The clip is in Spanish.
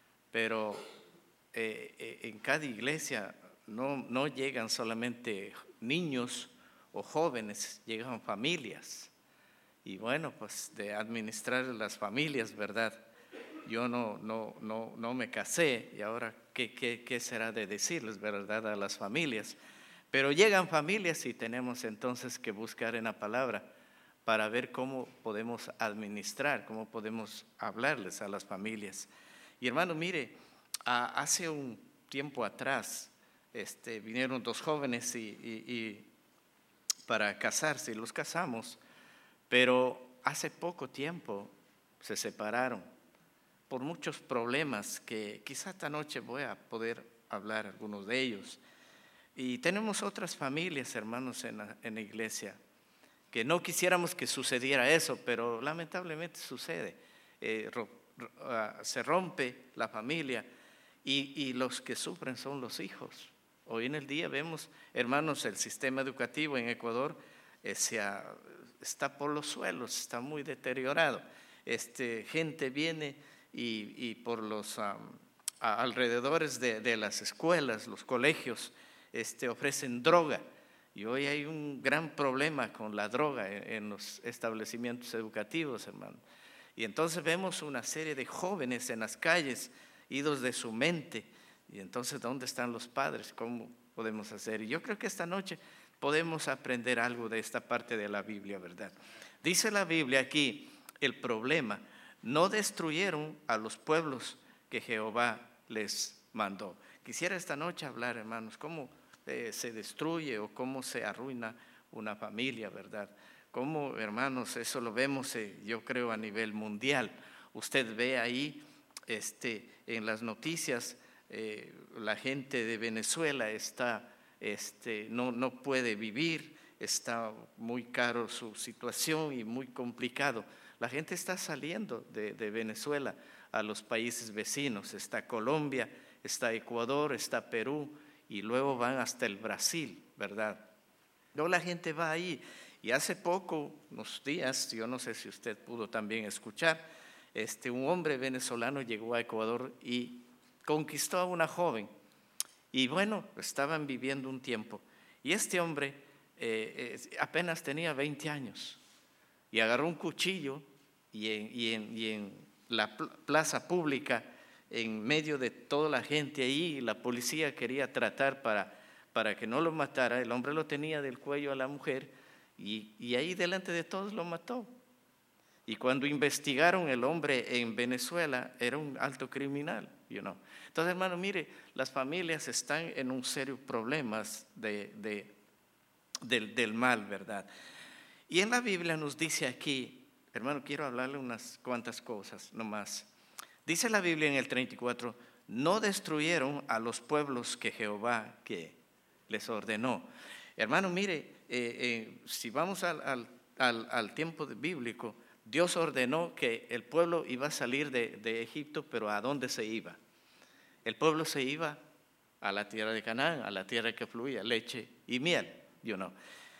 pero eh, eh, en cada iglesia no, no llegan solamente niños o jóvenes, llegan familias. Y bueno, pues de administrar las familias, ¿verdad? Yo no, no, no, no me casé y ahora, ¿qué, qué, qué será de decirles, verdad, a las familias? Pero llegan familias y tenemos entonces que buscar en la palabra para ver cómo podemos administrar, cómo podemos hablarles a las familias. Y hermano, mire, hace un tiempo atrás este, vinieron dos jóvenes y, para casarse los casamos, pero hace poco tiempo se separaron por muchos problemas que quizá esta noche voy a poder hablar algunos de ellos. Y tenemos otras familias, hermanos, en la iglesia que no quisiéramos que sucediera eso, pero lamentablemente sucede. Eh, ah, se rompe la familia y, los que sufren son los hijos. Hoy en el día vemos, hermanos, el sistema educativo en Ecuador eh, está por los suelos, está muy deteriorado. Este, gente viene y, por los alrededores de, las escuelas, los colegios, este, ofrecen droga y hoy hay un gran problema con la droga en los establecimientos educativos, hermano. Y entonces vemos una serie de jóvenes en las calles, idos de su mente. Y entonces, ¿dónde están los padres? ¿Cómo podemos hacer? Y yo creo que esta noche podemos aprender algo de esta parte de la Biblia, ¿verdad? Dice la Biblia aquí, el problema, no destruyeron a los pueblos que Jehová les mandó. Quisiera esta noche hablar, hermanos, cómo se destruye o cómo se arruina una familia, ¿verdad? Cómo, hermanos, eso lo vemos, eh, yo creo, a nivel mundial. Usted ve ahí este, en las noticias, eh, la gente de Venezuela está, este, no, no puede vivir, está muy caro su situación y muy complicado. La gente está saliendo de, de Venezuela a los países vecinos, está Colombia, está Ecuador, está Perú, y luego van hasta el Brasil, ¿verdad? Luego la gente va ahí y hace poco, unos días, yo no sé si usted pudo también escuchar, este, un hombre venezolano llegó a Ecuador y conquistó a una joven. Y bueno, estaban viviendo un tiempo. Y este hombre eh, apenas tenía 20 años y agarró un cuchillo y en, y en la plaza pública en medio de toda la gente ahí, la policía quería tratar para, para que no lo matara, el hombre lo tenía del cuello a la mujer y, y ahí delante de todos lo mató. Y cuando investigaron el hombre en Venezuela, era un alto criminal, you know. Entonces, hermano, mire, las familias están en un serio problema de, de, del, del mal, ¿verdad? Y en la Biblia nos dice aquí, hermano, quiero hablarle unas cuantas cosas nomás. Dice la Biblia en el 34, no destruyeron a los pueblos que Jehová que les ordenó. Hermano, mire, eh, eh, si vamos al, tiempo bíblico, Dios ordenó que el pueblo iba a salir de, Egipto, pero ¿a dónde se iba? El pueblo se iba a la tierra de Canaán, a la tierra que fluía leche y miel, you know.